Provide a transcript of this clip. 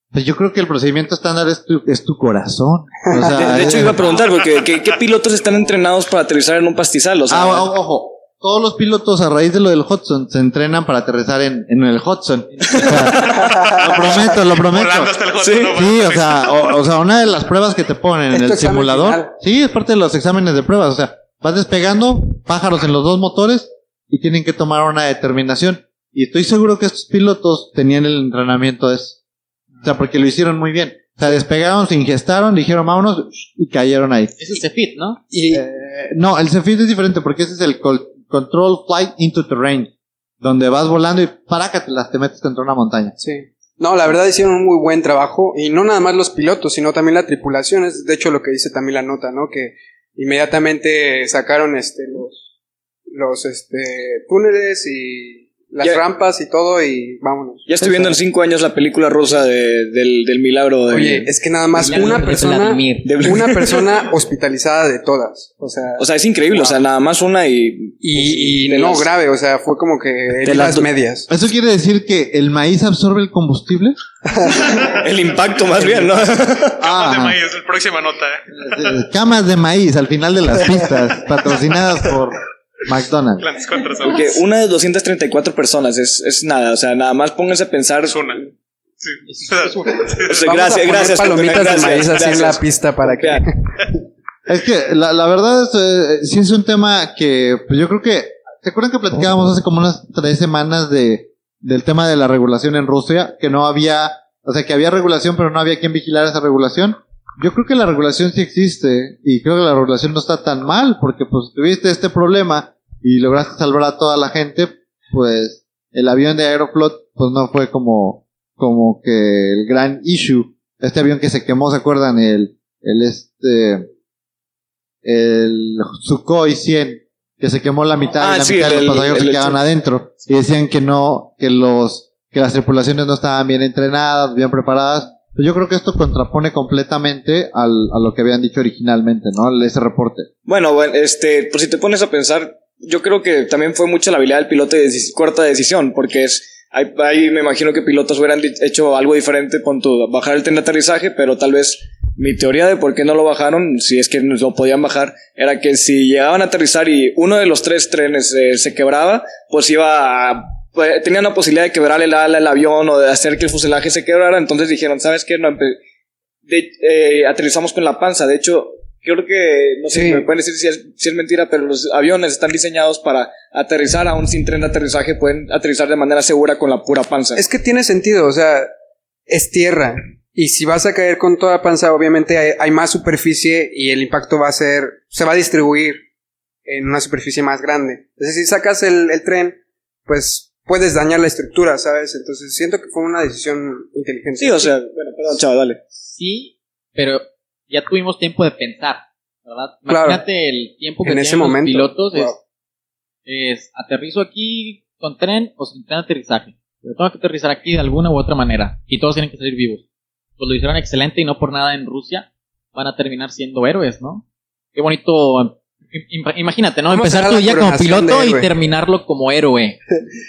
Pues yo creo que el procedimiento estándar es tu, es tu corazón. O sea, De, de hecho, es- iba a preguntar, porque ¿qué, qué pilotos están entrenados para aterrizar en un pastizal? O sea, Ah, ojo, todos los pilotos a raíz de lo del Hudson se entrenan para aterrizar en, en el Hudson. O sea, lo prometo, lo prometo. Volando hasta el Hudson, Sí, ¿no? Sí, o sea, o, o sea, una de las pruebas que te ponen en el simulador, final. sí, es parte de los exámenes de pruebas, o sea, vas despegando, pájaros en los dos motores y tienen que tomar una determinación. Y estoy seguro que estos pilotos tenían el entrenamiento ese. O sea, porque lo hicieron muy bien. O sea, despegaron, se ingestaron, dijeron vámonos y cayeron ahí. Eso es CFIT, ¿no? y Eh, no, el CFIT es diferente porque ese es el col- Control Flight into Terrain, donde vas volando y parácatelas, te metes contra una montaña. Sí. No, la verdad hicieron un muy buen trabajo y no nada más los pilotos, sino también la tripulación. Es de hecho lo que dice también la nota, ¿no? Que inmediatamente sacaron este los los este túneles y las Ya- rampas y todo y vámonos. ya estoy viendo en cinco años la película rusa de- del, del milagro de... Oye, es que nada más Milagro una persona una persona hospitalizada de todas, o sea, O sea, es increíble, o sea, nada más una y... y, y de no las- grave, o sea, fue como que de las medias. ¿Eso quiere decir que el maíz absorbe el combustible? El impacto más bien, ¿no? Camas de Ah. maíz, es la próxima nota. ¿eh? Eh, Camas de maíz al final de las pistas, patrocinadas por McDonald's. Contra Porque una de 234 personas es, es nada, o sea, nada más pónganse a pensar... Es una. Sí. O sea, Vamos a gracias, gracias. palomitas gracias, de maíz así en la pista para que Es que la, la verdad es, eh, sí es un tema que pues yo creo que... ¿Se acuerdan que platicábamos hace como unas tres semanas de del tema de la regulación en Rusia? Que no había... O sea, que había regulación pero no había quien vigilar esa regulación. Yo creo que la regulación sí existe y creo que la regulación no está tan mal porque pues tuviste este problema y lograste salvar a toda la gente, pues el avión de Aeroflot pues no fue como como que el gran issue. Este avión que se quemó, ¿se acuerdan? El el este el Sukhoi 100 que se quemó la mitad Ah, y la sí, mitad de los pasajeros el- se el- quedaban adentro y decían que no que los que las tripulaciones no estaban bien entrenadas, bien preparadas. Pero yo creo que esto contrapone completamente al, a lo que habían dicho originalmente, ¿no? Ese reporte. Bueno, bueno, este, pues si te pones a pensar, yo creo que también fue mucha la habilidad del piloto de corta decisión, porque es, hay, hay- me imagino que pilotos hubieran hecho algo diferente, pon tu, bajar el tren de aterrizaje, pero tal vez mi teoría de por qué no lo bajaron, si es que lo podían bajar, era que si llegaban a aterrizar y uno de los tres trenes eh, se quebraba, pues iba a, pues, tenía una posibilidad de quebrar el ala, el avión o de hacer que el fuselaje se quebrara, entonces dijeron, ¿sabes qué? No, de- eh, aterrizamos con la panza. De hecho, creo que, no sé Sí. me pueden decir si es, si es mentira, pero los aviones están diseñados para aterrizar aún sin tren de aterrizaje, pueden aterrizar de manera segura con la pura panza. Es que tiene sentido, o sea, es tierra. Y si vas a caer con toda panza, obviamente hay, hay más superficie y el impacto va a ser, se va a distribuir en una superficie más grande. Entonces, si sacas el, el tren, pues puedes dañar la estructura, ¿sabes? Entonces, siento que fue una decisión inteligente. Sí, o sea, bueno, perdón, chaval, dale. Sí, pero ya tuvimos tiempo de pensar. ¿verdad? Claro. Imagínate el tiempo que En ese los momento. pilotos. es- Wow. Es, aterrizo aquí con tren o sin tren de aterrizaje. Pero tengo que aterrizar aquí de alguna u otra manera. Y todos tienen que salir vivos. Pues lo hicieron excelente y no por nada en Rusia van a terminar siendo héroes, ¿no? Qué bonito. Im- im- Imagínate, ¿no? ¿Cómo Empezar la día como piloto y terminarlo como héroe.